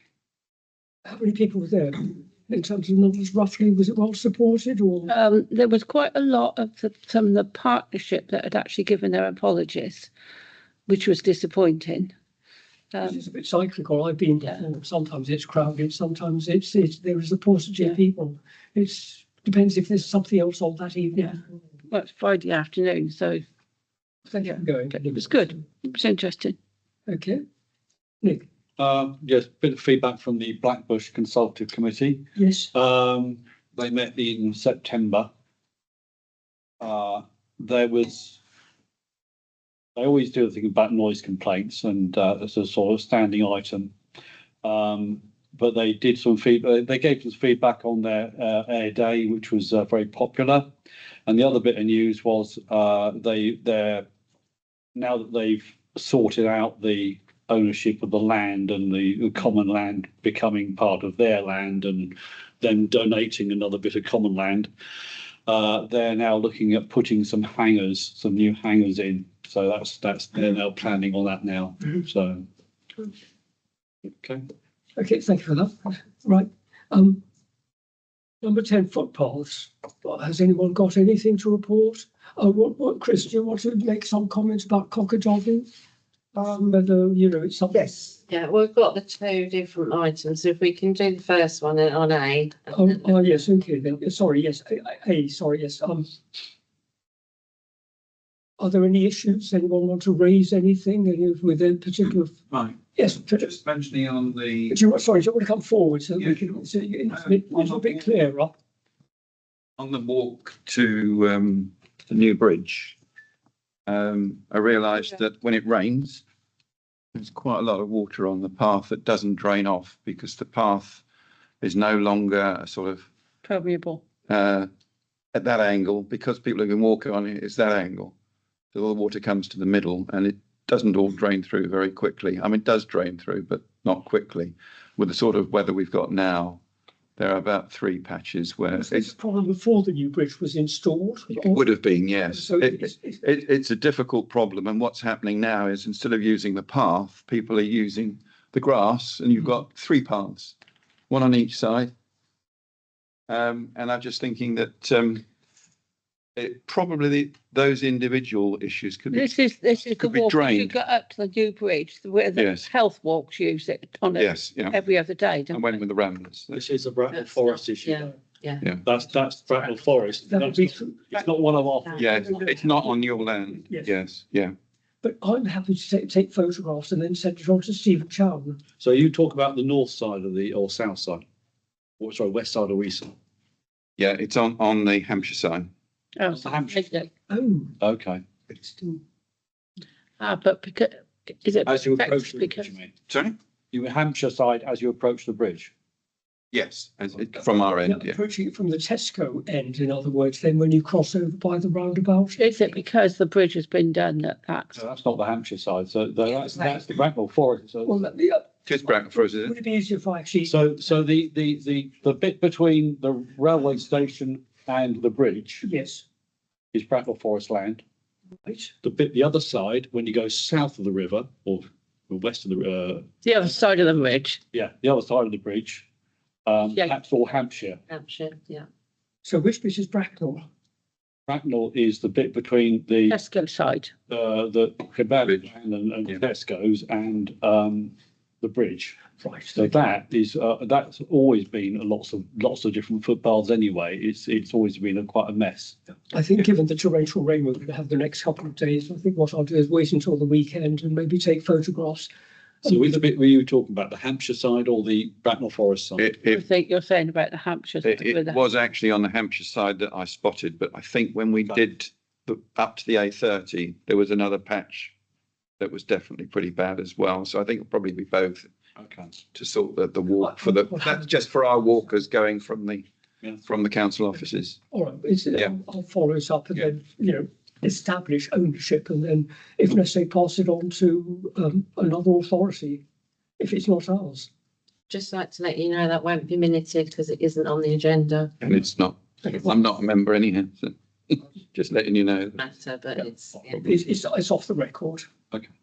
How many people were there in terms of numbers roughly? Was it well supported or? Um, there was quite a lot of the, some of the partnership that had actually given their apologies, which was disappointing. It's Um, just a bit cyclical. I've been Yeah. before. Sometimes it's crowded, sometimes it's, it's, there is a paucity Yeah. of people. It's, depends if there's something else on that evening. well, it's Friday afternoon, so Thank you for going. it was good. It was interesting. Okay. Nick, Uh, yes, bit of feedback from the Blackbush Consultative Committee. yes, Um, they met in September. Uh, there was, they always do a thing about noise complaints and, uh, it's a sort of standing item. Um, but they did some feedback, they gave us feedback on their, uh, air day, which was, uh, very popular. And the other bit of news was, uh, they, they're, now that they've sorted out the ownership of the land and the common land becoming part of their land and them donating another bit of common land. Uh, they're now looking at putting some hangars, some new hangars in. So that's that's they're now planning on that now. Mhm. So okay. okay, thank you for that. Right, um. Number ten footpaths. Well, Has anyone got anything to report? Uh, what, what, Chris, do you want to make some comments about cockadogging? Um, whether, you know, it's something. Yes, yeah, we've got the two different items. If we can do the first one in- on A. Oh, oh, yes, okay, then, yeah, sorry, yes, I- I- hey, sorry, yes, um. Are there any issues? Anyone want to raise anything Any of- with a particular, Right, yes, so do just mentioning on the, you, want- sorry, do you want to come forward so we Yeah, can, sure. so you- it's a Um, bit- I'm it's a not- bit Uh, clearer? on the walk to um the new bridge. Um, I realised Yeah. that when it rains, there's quite a lot of water on the path that doesn't drain off because the path is no longer a sort of Permeable. uh at that angle because people have been walking on it, it's that angle. So all the water comes to the middle and it doesn't all drain through very quickly. I mean, it does drain through, but not quickly. With the sort of weather we've got now, there are about three patches where Was this it's a problem before the new bridge was installed? It or- would have been, yes. So It, it's, it's- it, it's a difficult problem. And what's happening now is instead of using the path, people are using the grass and you've Mm. got three paths, one on each side. Um, and I'm just thinking that, um, it probably those individual issues could be, This is, this is the Could be walk, if you drained. go up to the new bridge, where the Yes. health walks use it on it yes, yeah. every other day, I don't went they? with the ramblers. This is a Bracknell That's Forest not- issue. yeah. though. Yeah. Yeah. That's that's Bracknell Forest. that would That's be, not- It's not one of our. That- Yeah, it's- it's not on your land. Yes. Yes, yeah. but I'm happy to take, take photographs and then send it on to Stephen Chown. So you talk about the north side of the or south side, or sorry, west side or east side. Yeah, it's on, on the Hampshire side. Oh, It's the Hampshire. okay. Oh, Okay. it's still, Ah, but because, is it? As you that's approach the bridge, because- you mean? Sorry? You were Hampshire side as you approach the bridge. Yes, as- it- from our yeah, end, yeah. approaching it from the Tesco end, in other words, then when you cross over by the roundabout. Is it because the bridge has been done that that's? So that's not the Hampshire side. So the- that's like- that's the Bracknell Forest. So Well, let me, uh, Just Bracknell Forest, is it? Would it be easier if I actually, So, so the, the, the, the bit between the railway station and the bridge yes, is Bracknell Forest land. right, The bit, the other side, when you go south of the river or west of the, uh, The other side of the ridge. yeah, the other side of the bridge, um, Yeah. that's all Hampshire. Hampshire, yeah. so which bit is Bracknell? Bracknell is the bit between the, Tesco side. uh, the kebab Bridge. and, and Yeah. Tesco's and, um, the bridge. Right, So so that is, uh, that's always been lots of, lots of different footpaths anyway. It's, it's always been a quite a mess. I think given the torrential rain we're going to have the next couple of days, I think what I'll do is wait until the weekend and maybe take photographs. So which bit were you talking about, the Hampshire side or the Bracknell Forest side? It, I it think you're saying about the Hampshire. side It, with the- it was actually on the Hampshire side that I spotted, but I think when we Right. did the, up to the A thirty, there was another patch that was definitely pretty bad as well. So I think it'll probably be both Okay. to sort the, the walk for the, that's just for our walkers going from the, Yeah. from the council offices. All right, it's, Yeah. I'll- I'll follow it up and Yeah. then, you know, establish ownership and then if necessary, pass it on to um, another authority if it's not ours. Just like to let you know that won't be minuted because it isn't on the agenda And it's not, I'm not a member anyhow, so just letting you know. matter, but it's. yeah. It's, it's, it's off the record. Okay.